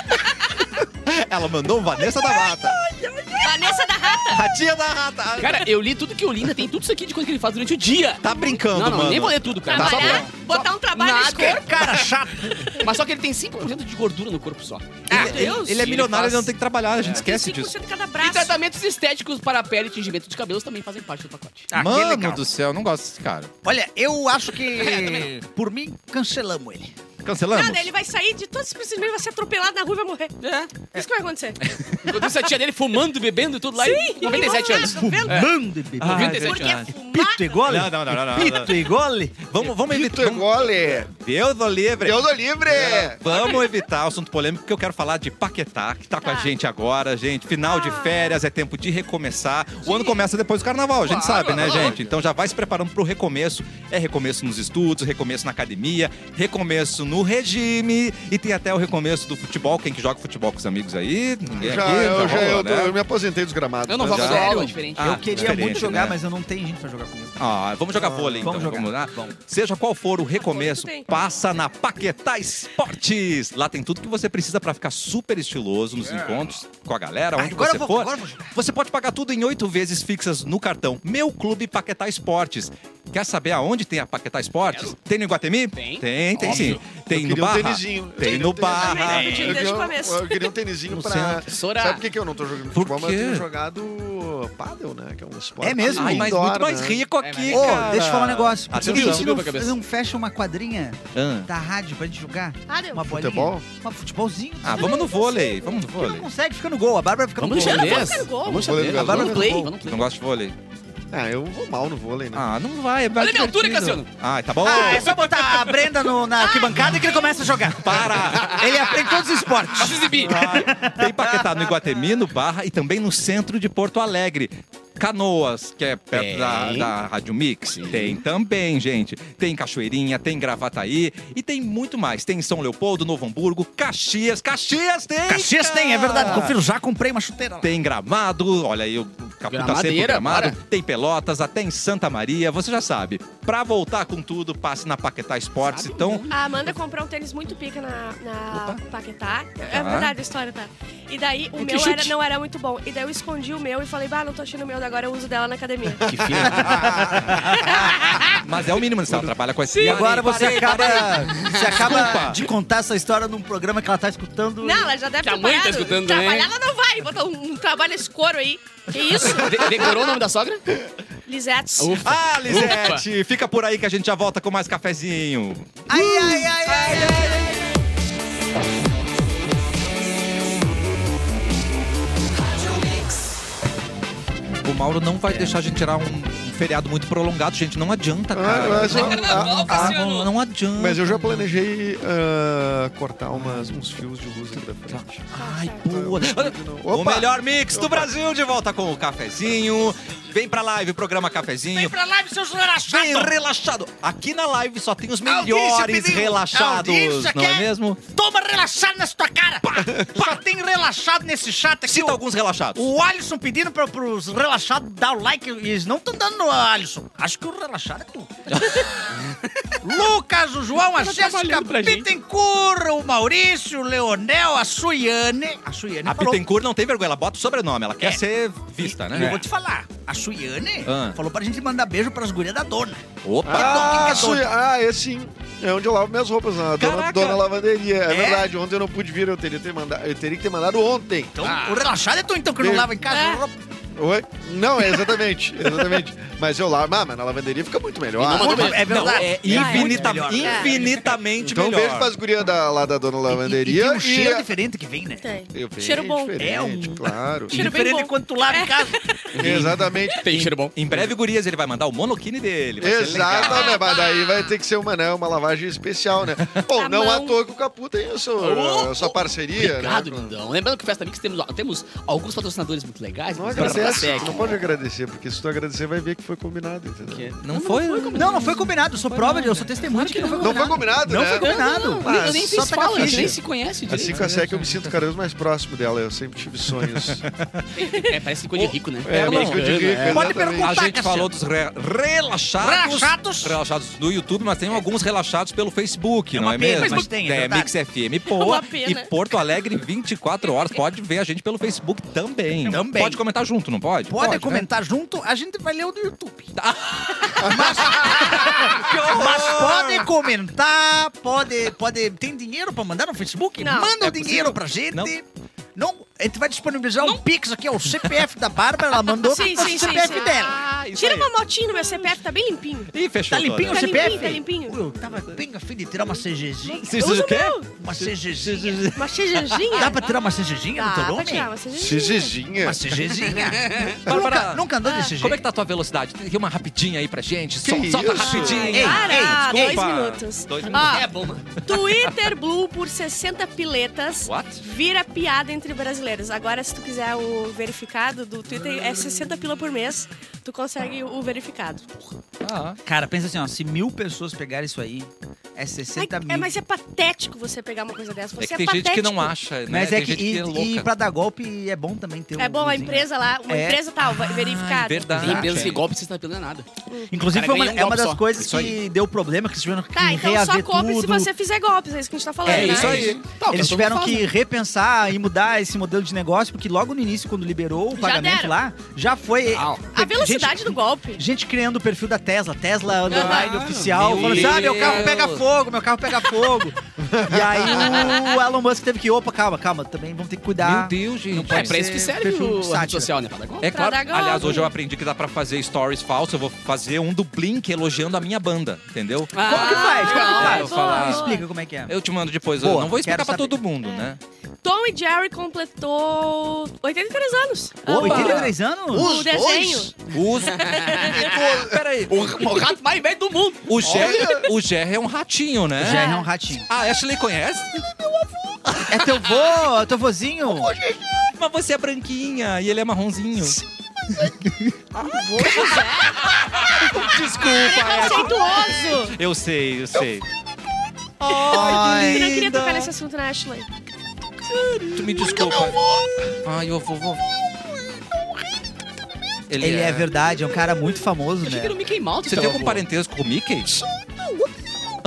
Ela mandou um Vanessa da Mata. Vanessa da Rata. Ratinha da Rata. Cara, eu li tudo que eu li, ainda tem tudo isso aqui de coisa que ele faz durante o dia. Tá brincando, Não, não, mano. Tá nem vou ler tudo, cara. Só Trabalhar, pra- botar um trabalho Nada. nesse corpo. Cara chato. Mas só que ele tem 5% de gordura no corpo só. Ah, Ele, Deus. ele é milionário, ele, faz- não tem que trabalhar, a gente esquece 5% disso. cada E braço. tratamentos estéticos para a pele e tingimento de cabelos também fazem parte do pacote. Ah, que Mano legal. do céu, eu não gosto desse cara. Olha, eu acho É, que, por mim, cancelamos ele. Cancelamos? Nada, ele vai sair de todos os procedimentos, vai ser atropelado na rua e vai morrer. É. Isso que vai acontecer. Enquanto isso, a tia dele fumando, bebendo e tudo lá. Sim, e 97 anos. Tá Vendo? Mando e bebê. Ah, 97 Porque anos. Pito e fumar... gole? É. Não, não, não, não, não. Pito e gole? Vamos, vamos evitar. Pito é Vamos, É, gole. Deus do livre. Deus do livre. Vamos evitar o assunto polêmico, porque eu quero falar de Paquetá, que tá com a Tá. gente agora, gente. Final de Ah. férias, é tempo de recomeçar. O ano começa depois do carnaval, a gente Claro, sabe, né, lógico. gente? Então já vai se preparando pro recomeço. É recomeço nos estudos, recomeço na academia, recomeço no regime e tem até o recomeço do futebol. Quem que joga futebol com os amigos aí? Ninguém Já, é. aqui? eu, Já já, é eu, rolou, tô- né? eu me aposentei dos gramados. Eu não jogo Já. só aula, Sério? é diferente. Ah, eu queria diferente, muito jogar, né? mas eu não tenho gente pra jogar comigo. Ah, vamos jogar vôlei então. Vamos jogar. lá? Seja qual for o recomeço, Vôlei tu tem. passa na Paquetá Esportes. Lá tem tudo que você precisa pra ficar super estiloso nos encontros com a galera, onde É. Agora você eu vou- for. agora eu vou jogar. Você pode pagar tudo em oito vezes fixas no cartão Meu Clube Paquetá Esportes. Quer saber aonde tem a Paquetá Esportes? Tem no Iguatemi? Tem. Tem, tem sim. Tem no eu queria um Barra. tênisinho. Eu tem queria no um tênis. Barra. Tem. Eu, Desde o queria- começo. eu queria um tênisinho pra. centro. Sora. Sabe por que, que eu não tô jogando Por futebol, mas eu quê? tenho jogado pádel, né? Que é um esporte. É mesmo? Ai, mas muito indoor, mais né? rico É, aqui, mas- Ô, cara. deixa eu falar um negócio. Por que Atenção. que a gente Subiu não, pra cabeça. não fecha uma quadrinha Ah, da rádio pra gente jogar? Ah, deu. Uma bolinha? Futebol? Uma futebolzinho? É, Ah, vamos no vôlei. Vamos no Porque não vôlei. consegue, fica no gol. A Bárbara fica Vamos no no gol. xadrez. Vamos no gol. Vamos no Vamos xadrez. no Vamos no gol. play. Vamos Vamos no Não play. gosta de vôlei? Ah, eu vou mal no vôlei, né? Ah, não vai. É mais Olha a minha altura, divertido. Cassiano. Ah, tá bom? Ah, é só botar a Brenda no, na arquibancada que ele começa a jogar. Para! Ele aprende todos os esportes. Vai se exibir. Vai. Tem Paquetá no Iguatemi, no Barra e também no centro de Porto Alegre. Canoas, que é perto Tem. da, da Rádio Mix, tem também, gente. Tem Cachoeirinha, tem Gravataí e tem muito mais. Tem São Leopoldo, Novo Hamburgo, Caxias. Caxias tem! Caxias tem, é verdade. cara! Confiro, já comprei uma chuteira lá. Tem Gramado, olha aí, o Capu tá sempre Gramadeira, gramado. bora. Tem Pelotas, até em Santa Maria, você já sabe. Pra voltar com tudo, passe na Paquetá Esportes. Sabe então, A Amanda comprou um tênis muito pica na, na Paquetá. É Tá. verdade a história, tá? E daí o que meu era- chute. não era muito bom. E daí eu escondi o meu e falei, bah, não tô achando o meu, agora eu uso dela na academia. Que filha. mas é o mínimo, né? ela trabalha com esse. E agora você acaba, você acaba Desculpa. de contar essa história num programa que ela tá escutando. Não, ela já deve Que a ter mãe tá parado. escutando também. Trabalhar ela não vai. Botar um, um trabalho nesse couro aí. Que isso? De- Decorou o nome da sogra? Lisetes. Ufa. Ah, Lisete, fica por aí que a gente já volta com mais cafezinho. Ai, ai, ai, ai, ai. O Mauro não vai deixar a gente tirar um, um feriado muito prolongado, gente. Não adianta, Ah, é cara. mas, eu- Carnaval, ah, tá ah, Cassiano. não adianta. mas eu já planejei ah, cortar umas, uns fios de luz aqui da Tá. frente. Ai, boa. O Opa! melhor mix do Brasil de volta com o cafezinho. Vem pra live, programa cafezinho. pra lá, seu relaxado. Vem relaxado. Aqui na live só tem os Audiência, melhores pediu. relaxados, Audiência não é quer. mesmo? Toma relaxado nessa tua cara. Só tem relaxado nesse chat aqui. Cita ó. alguns relaxados. O Alisson pedindo pra, pros relaxados dar o like e eles não estão dando no Alisson. Acho que o relaxado é tu. Lucas, o João, a Jéssica, Bittencourt, o Maurício, o Leonel, a Suiane. A Suiane A falou... Bittencourt não tem vergonha, ela bota o sobrenome, ela quer É. ser E- vista, e Eu vou né? te falar. A Suiane Ah. falou pra gente mandar beijo pras gurias da dona. Opa! Ah, que que é sui- ah, esse sim. É onde eu lavo minhas roupas, na dona, Caraca. dona lavanderia. É, É? verdade, ontem eu não pude vir, eu teria, ter manda- eu teria que ter mandado ontem. Então, o relaxado é tu, então, que não Beijo. lava em casa. É. roupa. Oi? Não, é exatamente, exatamente. Mas eu lavo, ah, mas na lavanderia fica muito melhor. mandou Muito- beijo. é verdade. É muito infinita- melhor. infinitamente então melhor. beijo pras gurias da, lá da dona lavanderia. E, e tem um e cheiro a- diferente que vem, né? Tem. Eu vejo, Cheiro bom. É Diferente, um- claro. Cheiro bem diferente bom. quando tu lava em casa. Exatamente. Tem cheiro bom. Em breve, gurias, ele vai mandar o monokini dele. vai ser legal. Exatamente, mas daí vai ter que ser uma, né, uma lavagem especial, né? Bom, A não à mão. toa que o Capu tem a sua, a sua parceria, Obrigado, né? lindão. Lembrando que Festa Mix temos, temos alguns patrocinadores muito legais. Não mas temos a agradece, Sec. tu não pode agradecer, porque se tu agradecer vai ver que foi combinado, entendeu? Que- Não foi? Não, não foi combinado. Eu sou prova, de- eu sou testemunha de que não foi Não combinado. foi combinado, Não né? foi combinado. Não, Ah, eu nem sei só se taca fala, a gente ficha. nem se conhece Assim direito. com a SEC eu me sinto cada vez mais próximo dela, eu sempre tive sonhos. É, parece coisa de rico, né? É, mas americano, eu digo, é. Pode exatamente. A perguntar. gente Cassiano. falou dos re- relaxados. Relaxados. Relaxados no YouTube, mas tem alguns relaxados pelo Facebook, não uma é pena, mesmo? mas tem, é é, Mix verdade. FM Poa Uma e pena. Porto Alegre 24 horas. Pode ver a gente pelo Facebook também. Também. Pode comentar junto, não pode? Pode, né? comentar junto, a gente vai ler o do YouTube. mas, mas pode comentar, pode, pode. Tem dinheiro pra mandar no Facebook? Não. Manda o É possível? dinheiro pra gente. Não. Não, a gente vai disponibilizar um Pix aqui, é o CPF da Bárbara, ela mandou Sim, o sim, sim, CPF sim. dela. Tira uma motinha no meu CPF, tá bem limpinho. Ih, fechou. Tá limpinho o Tá CPF? limpinho, tá limpinho. Eu tava bem afim de tirar uma CGzinha. Você Usa o o quê? meu. Uma CGzinha. Uma xejanjinha. Dá pra tirar uma CGzinha no teu Dá pra nome? tirar uma xejanjinha. Gigizinha. Uma CGzinha. Bárbara, nunca, nunca andou de CG. Como é que tá a tua velocidade? Tem uma rapidinha aí pra gente. Que Sol- solta isso? rapidinho. Ei, Para, ei, Ah, dois desculpa. minutos. Ah. Dois Ó, É bom, mano. Twitter Blue por 60 piletas. What? Vira piada entre brasileiros. Agora, se tu quiser o verificado do Twitter, é 60 pila por mês. Tu consegue o verificado. Ah, Cara, pensa assim, ó, se mil pessoas pegarem isso aí, é 60 Ai, mil. é, mas é patético você pegar uma coisa dessa. Você é que é tem patético. gente que não acha, né? Mas é tem que, gente e, é e louca. pra dar golpe é bom também ter um. É bom a luzinho. empresa lá, uma É. empresa tal, vai- verificado. né? Tá, verdade. Tem empresas que gente. golpe, vocês não estão nada. Inclusive, Cara, foi uma, ganha um é uma golpe das só. coisas Isso que deu problema, que eles tiveram que Tá, então só reaver compre se tudo. você então fizer golpes, é isso que a gente tá falando, É né? isso aí. Tá, o Eles que eu tô tiveram falando. que repensar e mudar esse modelo de negócio, porque logo no início, quando liberou o Já pagamento deram. lá, já foi. Ah, ó. A velocidade do golpe. Gente criando o perfil da Tesla, Tesla Underline Ah, oficial, meu falando assim, ah, meu Deus. carro pega fogo, meu carro pega fogo. e aí o Elon Musk teve que, opa, calma, calma, também vamos ter que Meu cuidar. Deus, gente. É pra isso que ser serve perfil o a rede sátira. social, né? Pra dar golpe. É claro. dar golpe. Aliás, hoje eu aprendi que dá pra fazer stories falsas. Eu vou fazer um do Blink elogiando a minha banda, entendeu? Como que faz? Como que Ah, faz? eu vou falar. Me explica como é que é. Eu te mando depois. eu Boa, não vou explicar quero pra saber. todo mundo, né? Tom e Jerry completou 83 anos. Opa. 83 anos? O Os desenho. dois? Os... Peraí. O, o rato mais velho do mundo. O Ger, o Ger é um ratinho, né? Já é um ratinho. Ah, a Ashley conhece? É teu vô, é teu vozinho? Mas você é branquinha e ele é marronzinho. Desculpa, Tá Conceituoso. eu sei, eu sei. Eu Ai, não queria tocar nesse assunto, né, Ashley? Tu me desculpa. Ai, eu vou, vou. então tá ele é verdade, é um cara muito famoso, Achei que era né? o Mickey Mouse. então. Você tem um algum parentesco com o Mickey?